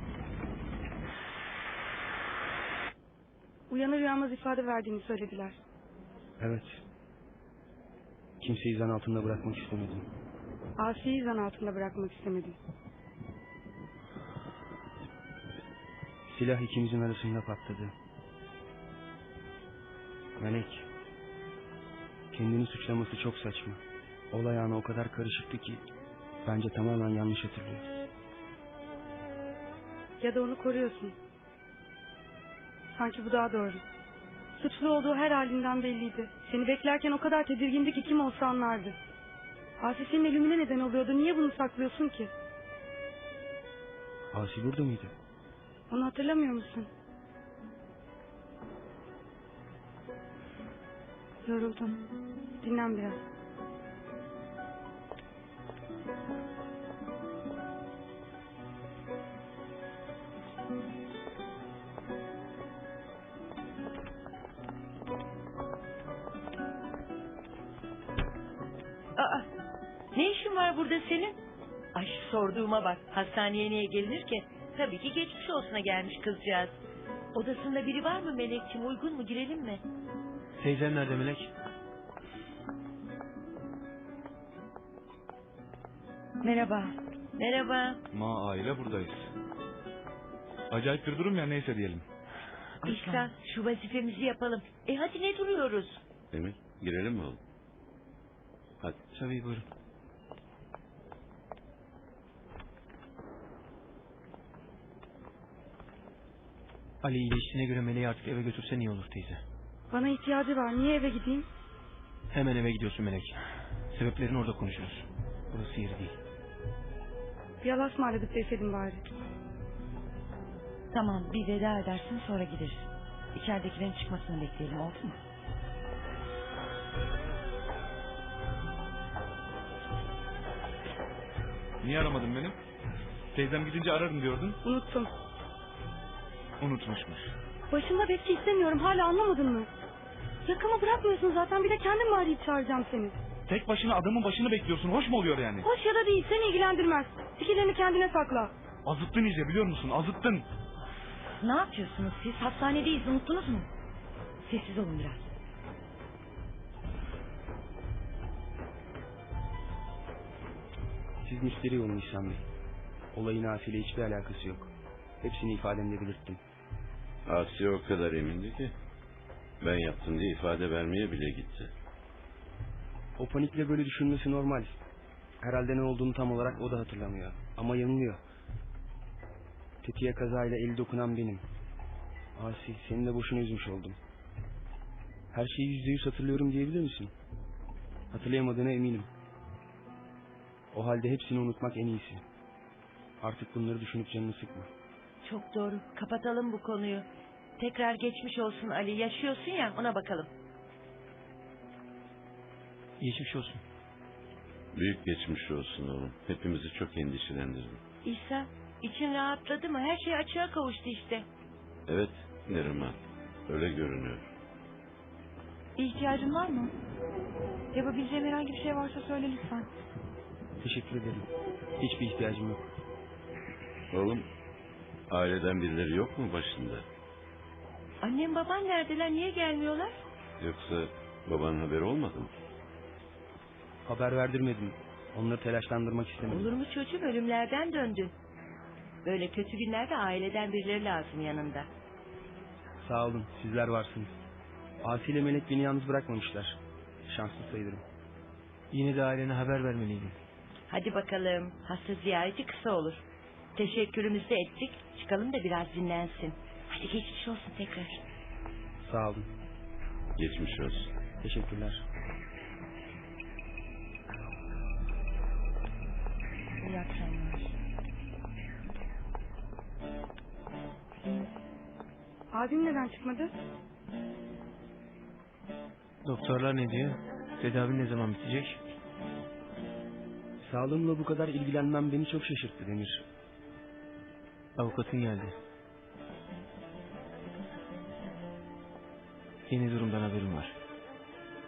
Uyanır uyanmaz ifade verdiğini söylediler. Evet. Kimseyi zan altında bırakmak istemedim. Asiye'yi zan altında bırakmak istemedim. Silah ikimizin arasında patladı. Melek. Kendini suçlaması çok saçma. Olay anı o kadar karışıktı ki bence tamamen yanlış hatırlıyor. Ya da onu koruyorsun. Sanki bu daha doğru. Suçlu olduğu her halinden belliydi. Seni beklerken o kadar tedirgindi ki kim olsa anlardı. Asi senin ölümüne neden oluyordu. Niye bunu saklıyorsun ki? Asi burada mıydı? Onu hatırlamıyor musun? Yoruldum. Dinlen biraz. Var burada senin? Ay sorduğuma bak. Hastaneye niye gelinir ki? Tabii ki geçmiş olsuna gelmiş kızcağız. Odasında biri var mı Melekçim? Uygun mu? Girelim mi? Teyzem nerede Melek? Merhaba. Merhaba. Ma aile buradayız. Acayip bir durum ya neyse diyelim. İhsan şu vazifemizi yapalım. E hadi ne duruyoruz? Emir girelim mi oğlum? Hadi. Tabii buyurun. Ali iyileştiğine göre Meleği artık eve götürsen iyi olur teyze. Bana ihtiyacı var. Niye eve gideyim? Hemen eve gidiyorsun Melek. Sebeplerini orada konuşuruz. Burası yeri değil. Bir Allah'a ısmarladık deseydin bari. Tamam bir veda edersin sonra gideriz. İçeridekilerin çıkmasını bekleyelim oldu mu? Niye aramadın beni? Teyzem gidince ararım diyordun. Unuttum. Unutmuşmuş. Başında bekçi istemiyorum. Hala anlamadın mı? Yakamı bırakmıyorsun zaten. Bir de kendim mi arayıp çağıracağım seni? Tek başına adamın başını bekliyorsun. Hoş mu oluyor yani? Hoş ya da değil. Seni ilgilendirmez. Fikirlerini kendine sakla. Azıttın iyice biliyor musun? Azıttın. Ne yapıyorsunuz siz? Hastanedeyiz unuttunuz mu? Sessiz olun biraz. Siz müşteri olun İhsan Bey. Olayın Asi ile hiçbir alakası yok. Hepsini ifademde belirttim. Asiye o kadar emindi ki ben yaptım diye ifade vermeye bile gitti. O panikle böyle düşünmesi normal. Herhalde ne olduğunu tam olarak o da hatırlamıyor. Ama yanılıyor. Tetiğe kazayla eli dokunan benim. Asi seni de boşuna üzmüş oldum. Her şeyi yüzde yüz hatırlıyorum diyebilir misin? Hatırlayamadığına eminim. O halde hepsini unutmak en iyisi. Artık bunları düşünüp canını sıkma. Çok doğru. Kapatalım bu konuyu. Tekrar geçmiş olsun Ali. Yaşıyorsun ya ona bakalım. Geçmiş olsun. Büyük geçmiş olsun oğlum. Hepimizi çok endişelendirdin. İhsan için rahatladı mı? Her şey açığa kavuştu işte. Evet Neriman öyle görünüyor. Bir ihtiyacın var mı? Yapabileceğim herhangi bir şey varsa söyle lütfen. Teşekkür ederim. Hiçbir ihtiyacım yok. Oğlum aileden birileri yok mu başında? Annem baban neredeler? Niye gelmiyorlar? Yoksa babanın haberi olmadı mı? Haber verdirmedim. Onları telaşlandırmak istemedim. Olur mu çocuğum ölümlerden döndü. Böyle kötü günlerde aileden birileri lazım yanında. Sağ olun. Sizler varsınız. Asi ile Melek beni yalnız bırakmamışlar. Şanslı sayılırım. Yine de ailene haber vermeliydin. Hadi bakalım hasta ziyareti kısa olur. Teşekkürümüzü ettik. Çıkalım da biraz dinlensin. Hadi geçmiş olsun tekrar. Sağ olun. Geçmiş olsun. Teşekkürler. İyi akşamlar. Abim neden çıkmadı? Doktorlar ne diyor? Tedavi ne zaman bitecek? Sağlığımla bu kadar ilgilenmem beni çok şaşırttı Demir. Avukatın geldi. Yeni durumdan haberim var.